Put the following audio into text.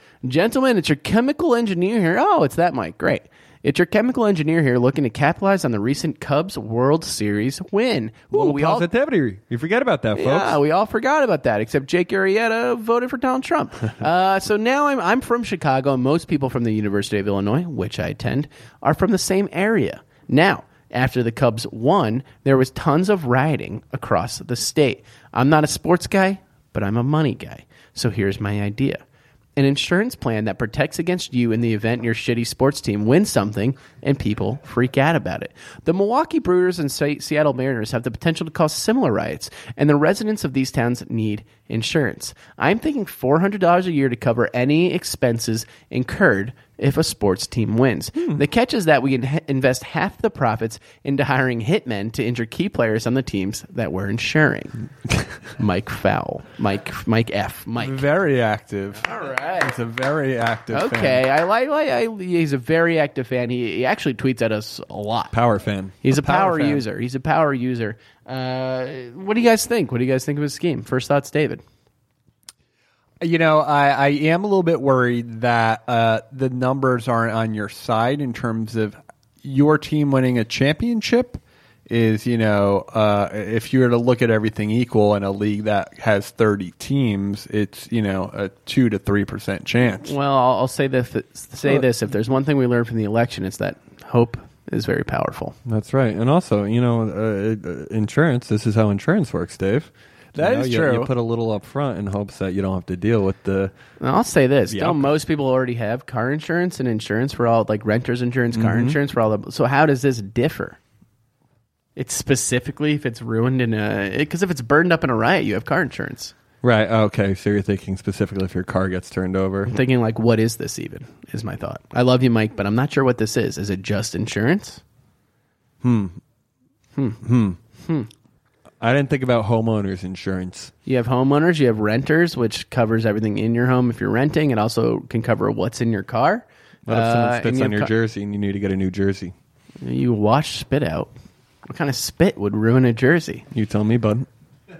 "Gentlemen, it's your chemical engineer here. Oh, it's that Mike. Great. It's your chemical engineer here, looking to capitalize on the recent Cubs World Series win. Ooh, Ooh, we all positivity. you forget about that, folks. yeah, we all forgot about that, except Jake Arrieta voted for Donald Trump. uh, so now I'm, I'm from Chicago, and most people from the University of Illinois, which I attend, are from the same area. Now, after the Cubs won, there was tons of rioting across the state. I'm not a sports guy, but I'm a money guy. So here's my idea an insurance plan that protects against you in the event your shitty sports team wins something and people freak out about it. The Milwaukee Brewers and Se- Seattle Mariners have the potential to cause similar riots, and the residents of these towns need insurance. I'm thinking $400 a year to cover any expenses incurred if a sports team wins. The catch is that we in- invest half the profits into hiring hitmen to injure key players on the teams that we're insuring. Mike Fowl. Mike Mike F. Mike. Very active. All right. It's a very active. fan. Okay, I like. I, I, he's a very active fan. He, he actually tweets at us a lot. Power fan. He's a, power, fan. user. He's a power user. Uh, what do you guys think? What do you guys think of his scheme? First thoughts, David. You know, I, I am a little bit worried that uh, the numbers aren't on your side in terms of your team winning a championship. Is you know, uh, if you were to look at everything equal in a league that has thirty teams, it's you know a two to three percent chance. Well, I'll, I'll say this. Say this. If there's one thing we learned from the election, it's that hope is very powerful. That's right. And also, you know, uh, uh, insurance. This is how insurance works, Dave. That That is is you, true. You put a little up front in hopes that you don't have to deal with the. Now, I'll say this: Yeah. Don't most people already have car insurance and insurance for all like renters insurance, car insurance for all the? So how does this differ? It's specifically if it's ruined in a because if it's burned up in a riot, you have car insurance. Right. Okay. So you're thinking specifically if your car gets turned over. I'm thinking like, what is this even? Is my thought. I love you, Mike, but I'm not sure what this is. Is it just insurance? I didn't think about homeowners insurance. You have homeowners, you have renters, which covers everything in your home if you're renting. It also can cover what's in your car. What if someone Uh, and spits you on have car- your jersey and you need to get a new jersey? You wash spit out. What kind of spit would ruin a jersey? You tell me, bud.